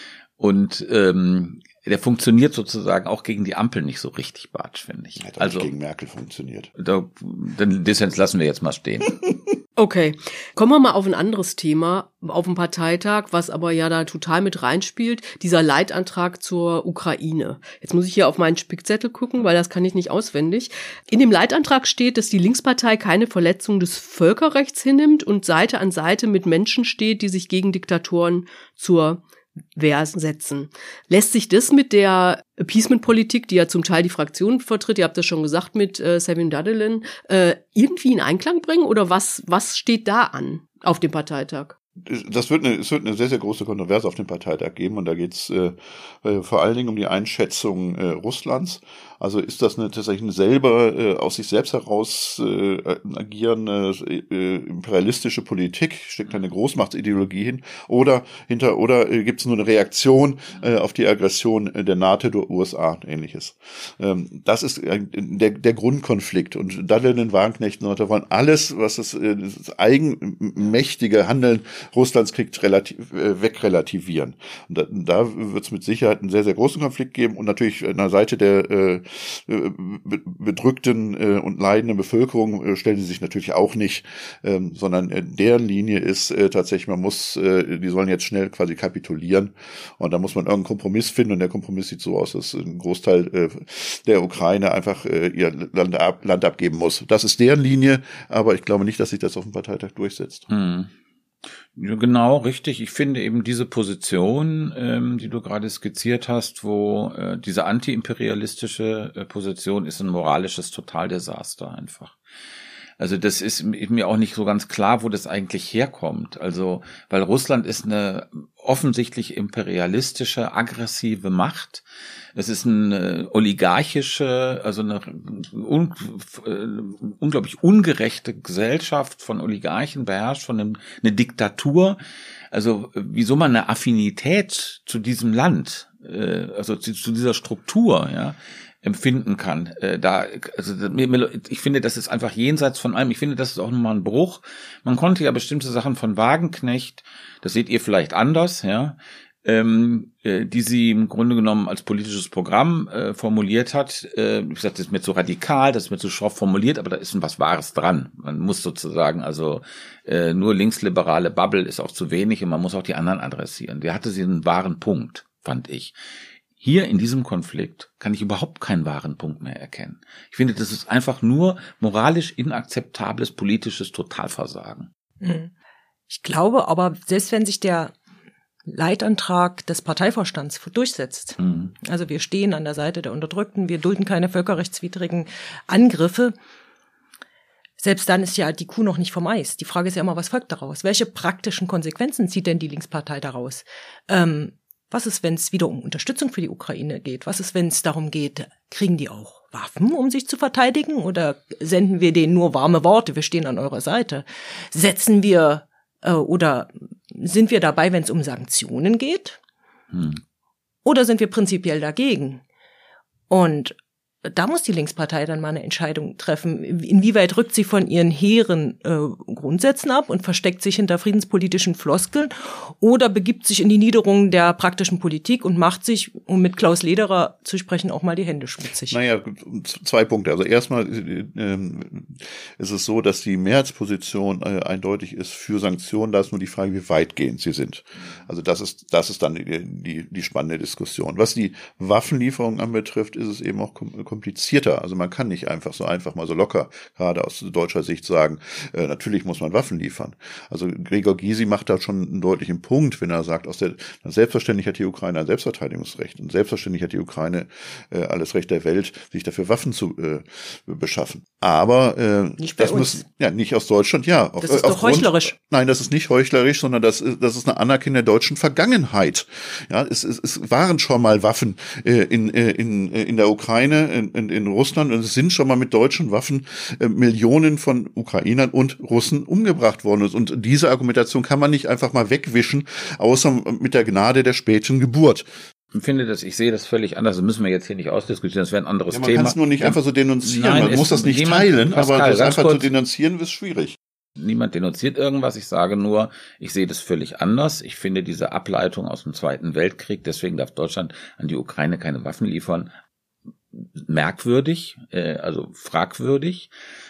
Und ähm, der funktioniert sozusagen auch gegen die Ampel nicht so richtig, Bartsch, finde ich. Hat also gegen Merkel funktioniert. Da, den Dissens lassen wir jetzt mal stehen. Okay, kommen wir mal auf ein anderes Thema, auf dem Parteitag, was aber ja da total mit reinspielt, dieser Leitantrag zur Ukraine. Jetzt muss ich hier auf meinen Spickzettel gucken, weil das kann ich nicht auswendig. In dem Leitantrag steht, dass die Linkspartei keine Verletzung des Völkerrechts hinnimmt und Seite an Seite mit Menschen steht, die sich gegen Diktatoren zur Wehr setzen. Lässt sich das mit der Appeasement-Politik, die ja zum Teil die Fraktion vertritt, ihr habt das schon gesagt mit äh, Sabine Dadelin, äh, irgendwie in Einklang bringen oder was, was steht da an auf dem Parteitag? Das wird eine, es wird eine sehr, sehr große Kontroverse auf dem Parteitag geben und da geht es äh, äh, vor allen Dingen um die Einschätzung äh, Russlands. Also ist das eine tatsächlich eine selber äh, aus sich selbst heraus äh, agierende äh, imperialistische Politik, steckt eine Großmachtsideologie hin oder hinter oder äh, gibt es nur eine Reaktion äh, auf die Aggression der NATO der USA und ähnliches. Ähm, das ist äh, der, der Grundkonflikt und Dublin, Wagenknecht und wollen alles, was das, äh, das eigenmächtige Handeln Russlands kriegt, relativ, äh, wegrelativieren. Und da, da wird es mit Sicherheit einen sehr, sehr großen Konflikt geben und natürlich an der Seite der äh, bedrückten äh, und leidenden Bevölkerung äh, stellen sie sich natürlich auch nicht, ähm, sondern äh, deren Linie ist tatsächlich, man muss, die sollen jetzt schnell quasi kapitulieren und da muss man irgendeinen Kompromiss finden und der Kompromiss sieht so aus, dass ein Großteil der Ukraine einfach ihr Land, ab, Land abgeben muss. Das ist deren Linie, aber ich glaube nicht, dass sich das auf dem Parteitag durchsetzt. Hm. Genau, richtig. Ich finde eben diese Position, ähm, die du gerade skizziert hast, wo äh, diese antiimperialistische äh, Position ist ein moralisches Totaldesaster einfach. Also das ist mir auch nicht so ganz klar, wo das eigentlich herkommt. Also, weil Russland ist eine offensichtlich imperialistische, aggressive Macht. Es ist eine oligarchische, also eine un, äh, unglaublich ungerechte Gesellschaft von Oligarchen beherrscht, von einem, eine Diktatur. Also wieso man eine Affinität zu diesem Land äh, also zu, dieser Struktur, ja, empfinden kann. Äh, da, also ich finde, das ist einfach jenseits von allem. Ich finde, das ist auch nochmal ein Bruch. Man konnte ja bestimmte Sachen von Wagenknecht, das seht ihr vielleicht anders, ja, ähm, äh, die sie im Grunde genommen als politisches Programm äh, formuliert hat. Äh, ich sage, das ist mir zu radikal, das ist mir zu schroff formuliert, aber da ist was Wahres dran. Man muss sozusagen, also äh, nur linksliberale Bubble ist auch zu wenig und man muss auch die anderen adressieren. Der hatte sie einen wahren Punkt, fand ich. Hier in diesem Konflikt kann ich überhaupt keinen wahren Punkt mehr erkennen. Ich finde, das ist einfach nur moralisch inakzeptables politisches Totalversagen. Mhm. Ich glaube aber, selbst wenn sich der Leitantrag des Parteivorstands durchsetzt. Mhm. Also wir stehen an der Seite der Unterdrückten, wir dulden keine völkerrechtswidrigen Angriffe. Selbst dann ist ja die Kuh noch nicht vom Eis. Die Frage ist ja immer, was folgt daraus? Welche praktischen Konsequenzen zieht denn die Linkspartei daraus? Ähm, was ist, wenn es wieder um Unterstützung für die Ukraine geht? Was ist, wenn es darum geht, kriegen die auch Waffen, um sich zu verteidigen? Oder senden wir denen nur warme Worte, wir stehen an eurer Seite? Setzen wir äh, oder sind wir dabei, wenn es um Sanktionen geht? Hm. Oder sind wir prinzipiell dagegen? Und da muss die Linkspartei dann mal eine Entscheidung treffen. Inwieweit rückt sie von ihren hehren äh, Grundsätzen ab und versteckt sich hinter friedenspolitischen Floskeln oder begibt sich in die Niederungen der praktischen Politik und macht sich, um mit Klaus Lederer zu sprechen, auch mal die Hände schmutzig? Naja, zwei Punkte. Also erstmal äh, ist es so, dass die Mehrheitsposition äh, eindeutig ist für Sanktionen. Da ist nur die Frage, wie weitgehend sie sind. Also das ist, das ist dann die, die, die spannende Diskussion. Was die Waffenlieferung anbetrifft, ist es eben auch komplizierter. Also man kann nicht einfach so einfach mal so locker, gerade aus deutscher Sicht sagen, äh, natürlich muss man Waffen liefern. Also Gregor Gysi macht da schon einen deutlichen Punkt, wenn er sagt, aus der, selbstverständlich hat die Ukraine ein Selbstverteidigungsrecht und selbstverständlich hat die Ukraine äh, alles Recht der Welt, sich dafür Waffen zu äh, beschaffen. Aber äh, nicht das muss ja nicht aus Deutschland, ja. Auf, das ist doch heuchlerisch. Nein, das ist nicht heuchlerisch, sondern das ist, das ist eine Anerkennung der deutschen Vergangenheit. Ja, es, es, es waren schon mal Waffen äh, in, äh, in, in der Ukraine, in, in Russland und es sind schon mal mit deutschen Waffen äh, Millionen von Ukrainern und Russen umgebracht worden. Und diese Argumentation kann man nicht einfach mal wegwischen, außer mit der Gnade der späten Geburt finde das, ich sehe das völlig anders. Das müssen wir jetzt hier nicht ausdiskutieren. Das wäre ein anderes ja, man Thema. Man kann es nur nicht einfach so denunzieren. Nein, man muss das nicht teilen, Pascal, aber das einfach kurz, zu denunzieren ist schwierig. Niemand denunziert irgendwas. Ich sage nur, ich sehe das völlig anders. Ich finde diese Ableitung aus dem Zweiten Weltkrieg, deswegen darf Deutschland an die Ukraine keine Waffen liefern, merkwürdig, äh, also fragwürdig